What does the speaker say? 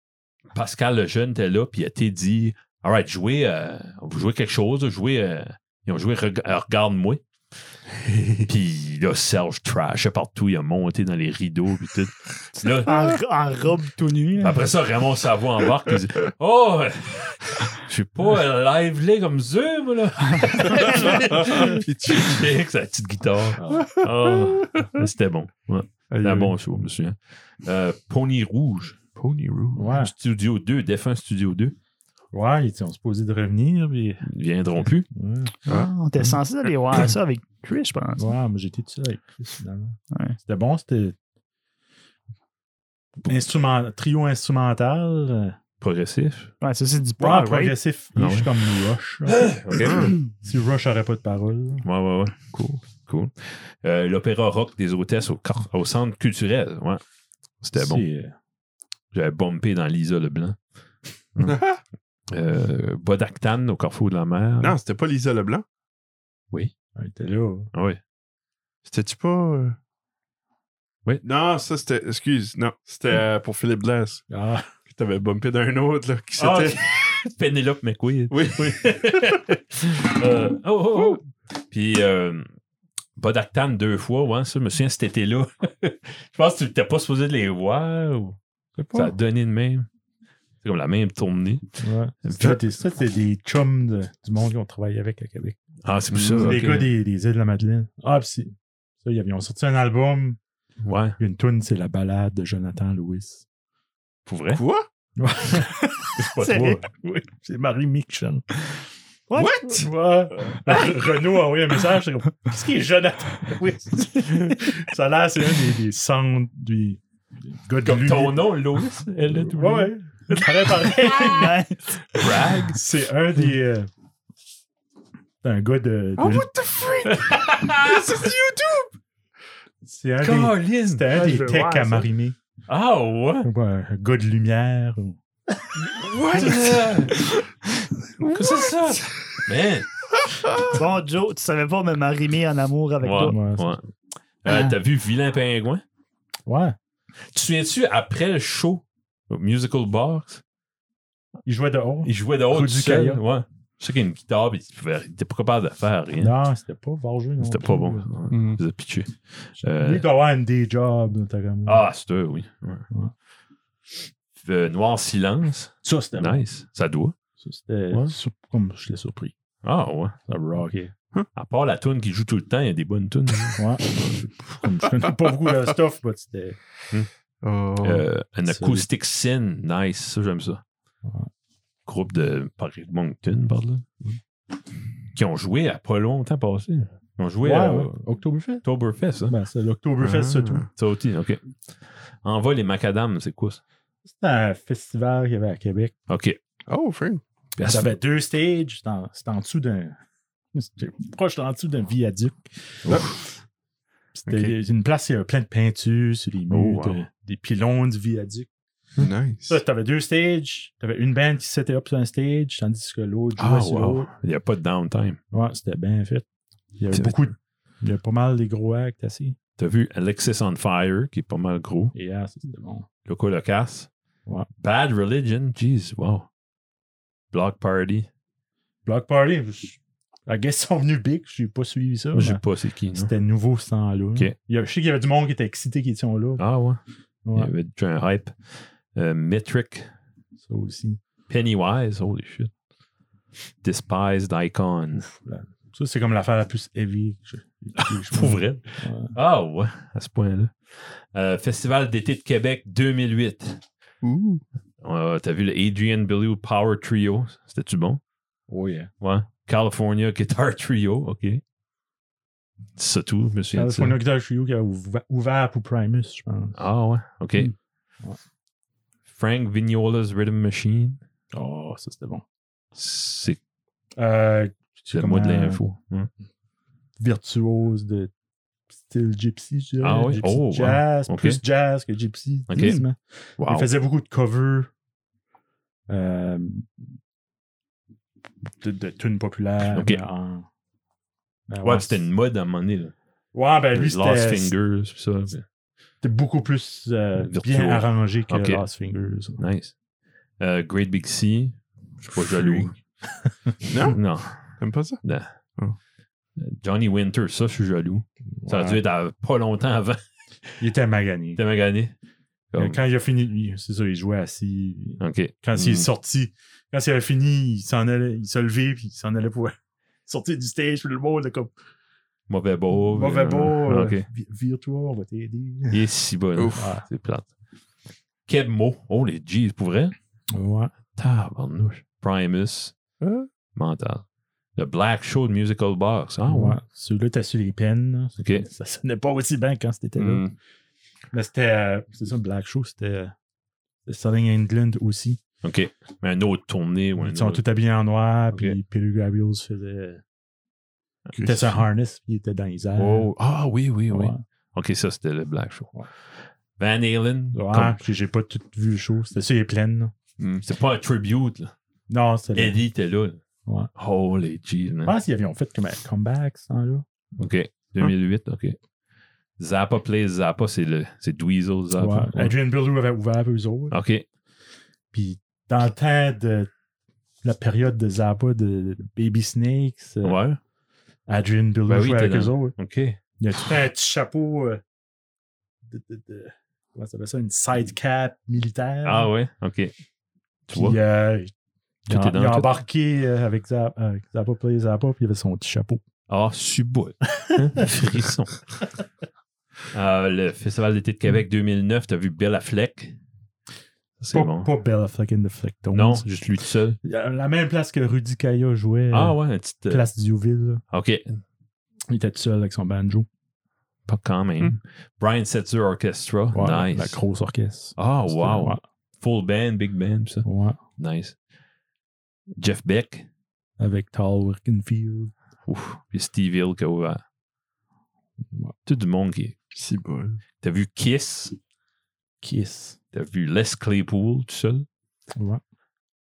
Pascal le jeune était là, puis il a été dit Alright, jouez, euh, vous jouez quelque chose, jouez, euh, ils ont joué Reg- euh, Regarde-moi. Puis là, Serge trash partout, il a monté dans les rideaux. Puis tout. Là, En, en robe tout nu. là. après ça, Raymond Savoie embarque. Il dit Oh, euh, je suis pas euh, live là comme ça, moi, là. Puis tu avec sa petite guitare. Oh, C'était bon. Ouais. C'était un bon show, je me souviens. Euh, Pony Rouge. Pony Rouge. Ouais. Studio 2, défunt Studio 2. Ouais, ils sont supposés de revenir. Puis... Ils ne viendront plus. Ouais. Ah, Hein? on était censé aller voir ça avec Chris, je Ah, pense. Ouais, mais j'étais tout seul avec Chris, finalement. Ouais. C'était bon, c'était. Instrument... Trio instrumental. euh, Progressif. Ouais, ça, c'est du Ouais, pop, right? progressif. Ah ouais. ish comme Rush. OK. si Rush aurait pas de parole. Ouais, ouais, ouais. Cool. Cool. Euh, L'opéra rock des hôtesses au, cor- au centre culturel. Ouais. C'était bon. euh, J'avais bumpé dans Lisa Leblanc. Hein. euh, Bodactane au Carrefour de la mer. Non, c'était pas Lisa Leblanc. Il était là. Oui. C'était-tu pas. euh, Oui. Non, ça c'était. Excuse, non. C'était euh, pour Philippe Glass. Ah, Que t'avais bumpé d'un autre, là. Qui Ah, c'était. Penelope McQueen. Oui, oui. Euh, oh, oh, oh. Puis, euh, Bodactane deux fois, ouais, ça, je me souviens, cet été-là. je pense que tu n'étais pas supposé de les voir. ou- Oh. Ça a donné de même. C'est comme la même tournée. ouais. Ça, c'était- ça, c'était des chums de- du monde qui ont travaillé avec à Québec. Ah, c'est pour ça. Les ok. gars des, des îles de la Madeleine. Ah, pis c'est- ça, ils avaient- ils ont sorti un album. Ouais, Une tune, c'est la balade de Jonathan Lewis. pour vrai. Quoi? C'est pas C'est toi. vrai. Oui, c'est Marie Michon. What? Ouais. Ben, Re- Renaud a envoyé un message. c'est comme, Qu'est-ce qui est Jonathan Lewis? ça a l'air, c'est un des, des centres du du gars de Comme Lulu. ton nom, Lois. Elle est Ouais, ouais. Pareil, pareil. Ouais. Brag. C'est un des. euh, un gars de. de- Ah, Oh, what the freak? This is YouTube! c'est un des. Colin. C'était un Ah, je des veux techs voir à ça. Marimé. Ah, ouais. Ou Un gars de lumière. ou- Qu'est-ce que c'est ça? Man. Bon, Joe, tu savais pas me marimer en amour avec Ouais, toi. Ouais, c'est- ouais. Ah. Euh, T'as vu Vilain Pingouin? Ouais. Tu te souviens-tu, après le show, au Musical Box, Il jouait dehors. il jouait dehors Coup tout du seul? Kaya. Ouais. Je sais qu'il y a une guitare, puis il pouvait- il était pas capable de faire rien. Non, c'était pas Vargeux. non C'était plus. pas bon. Ouais. Mm. Il faisait pitcher. Euh, Lui, il doit avoir un day job. là, t'as comme- Ah, c'est eux, oui. Ouais. Ouais. Euh, Noir Silence. ça, c'était bon. Nice. Ça doit. Ça, c'était. Ouais. sur- Comme je l'ai surpris. Ah, ouais. Ça rockait. À part la tune qui joue tout le temps, il y a des bonnes tunes. Ouais. comme je connais pas beaucoup de stuff, mais c'était. Oh. Euh, un Solide. acoustic sin, nice, ça j'aime ça. Ouais. Groupe de Paris de Moncton, par là. Qui ont joué à pas longtemps passé. Ils ont joué ouais, à ouais. Oktoberfest. euh, Oktoberfest, hein. Ben, c'est l'Oktoberfest, Ah. surtout. Ça aussi, ok. Envol et Macadam, c'est quoi ça? C'était un festival qu'il y avait à Québec. Ok. Oh, Frank. Puis à Ça ce- avait deux stages. C'était en, c'était en dessous d'un. C'était proche en dessous d'un viaduc. Ouf. C'était une place, il y avait plein de peintures sur les murs, Oh, wow. de- des pylônes du viaduc. Nice. Ça, t'avais deux stages. T'avais une band qui s'était up sur un stage, tandis que l'autre jouait Ah, sur wow. l'autre. Il n'y a pas de downtime. Ouais, c'était bien fait. Il y avait T'as- beaucoup de- Il y avait pas mal des gros actes assis. T'as vu Alexis on Fire, qui est pas mal gros. Et ah, c'était bon. Loco Locas. Ouais. Bad Religion, jeez, wow. Block Party. Block Party, la guess ils sont venus big, j'ai pas suivi ça. Moi, je mais sais pas c'est qui, non? C'était nouveau ce temps-là. Ok. Il y a- je sais qu'il y avait du monde qui était excité qui étaient là. Ah ouais. Il y Ouais, avait déjà un hype. Euh, Metric. ça aussi. Pennywise, holy shit. Despised Icon. Ça, c'est comme l'affaire la plus heavy. que j'ai- que j'ai- Pour vrai. Ouais. Ah ouais, à ce point-là. Euh, Festival d'été de Québec 2008. Ouh. Euh, T'as vu le Adrian Belew Power Trio. C'était-tu bon? Oh yeah. Ouais. California Guitar Trio, ok. C'est ça tout, je me souviens de ça. C'est un Guitar Trio qui a ouva- ouvert pour Primus, je pense. Ah ouais, ok. Mm. Frank Vignola's Rhythm Machine. Oh, ça c'était bon. C'est Euh, c'est le mot de comme un l'info. hein. Virtuose de style gypsy, je dirais. Ah oui? Gypsy Oh, jazz, wow. Ok. plus jazz que gypsy. Ok. quasiment. Wow. Il faisait beaucoup de covers euh, de, de tunes populaires. Ok. ah. en- Ben Ouais, c'était une mode à un moment donné. Là. Ouais, ben lui, Lost c'était Fingers, tout ça. puis- c'était beaucoup plus euh, Virtuose. bien arrangé que Ok. Lost Fingers. Nice. Euh, Great Big Sea. Je suis pas jaloux. Non? Non. T'aimes pas ça? Johnny Winter, ça, je suis jaloux. Ça a Ouais. dû être à- pas longtemps avant Il était magané. de magané. Comme- Quand il a fini, lui, c'est ça, il jouait assis. OK. Quand il est Mm. sorti, quand il avait fini, il s'en allait, il se levait, puis il s'en allait pour sortir du stage, puis le monde, comme, Mauvais beau. mauvais euh, beau, OK. vire-toi, on va t'aider. Il est si bon. Ouf. Ah, c'est plate. Quel mot. Oh, les G's, pour vrai? Ouais. Tabarnouche. Primus. Hein? Mental. The Black Show de Musical Box. Ah ouais. Celui-là, t'as su les peines. là. OK. Ça sonnait pas aussi bien quand c'était là. Mm. Mais c'était, euh, c'est ça, Black Show, c'était euh, Sterling England aussi. OK. Mais un autre tournée ou un Ils sont autre. tous habillés en noir, Ok. puis Peter Gabriels faisait. Il était Christ. sur un harness, puis il était dans les airs. Oh, Ah oui, oui, oui. Ouais. OK, ça, c'était le Black Show. Ouais. Van Halen. Ouais, comme- j'ai- j'ai pas tout vu le show. C'était ça, il est pleine. là. Mm. C'est pas un tribute. Là. Non, c'était. Eddie était là. là. Ouais. Holy jeez. Je man. pense qu'ils avaient fait comme un comeback, ce temps-là. Hein? OK. 2008, OK. Zappa Plays Zappa, c'est le c'est Dweezil Zappa. Ouais. Adrian Belew avait ouvert eux autres. OK. Puis dans le temps de la période de Zappa, de Baby Snakes, euh, Ouais. Adrian Belew Ben oui, jouait avec t'es eux dans- autres. OK. Il y a tout un petit chapeau euh, de, de, de- Comment ça s'appelle ça? Une side cap militaire. Ah ouais, OK. Tu Puis, vois? euh, il, Tout a, est dans il a tout. embarqué euh, avec Zappa, avec Zappa Play Zappa, puis il avait son petit chapeau. Ah, subot. Frisson. Euh, le Festival d'été de Québec 2009, t'as vu Bella Fleck? C'est pas, bon. pas Bella Fucking the Flectones. non, juste lui tout seul. Il y a La même place que Rudy Kaya jouait. Ah euh, ouais, un petit... euh, Place Diouville. là. OK, Il était tout seul avec son banjo. pas quand même. Brian Setzer Orchestra, Ouais, La nice. grosse orchestre. Ah, wow. Ouais. Full band, big band, ça. Ouais. Nice. Jeff Beck. Avec Tal Workenfield. Ouf. Puis Steve uh, Hill qui a ouvert. Ouais. Tout du monde qui... Si bol. T'as vu Kiss? Kiss. T'as vu Les Claypool tout seul? Ouais.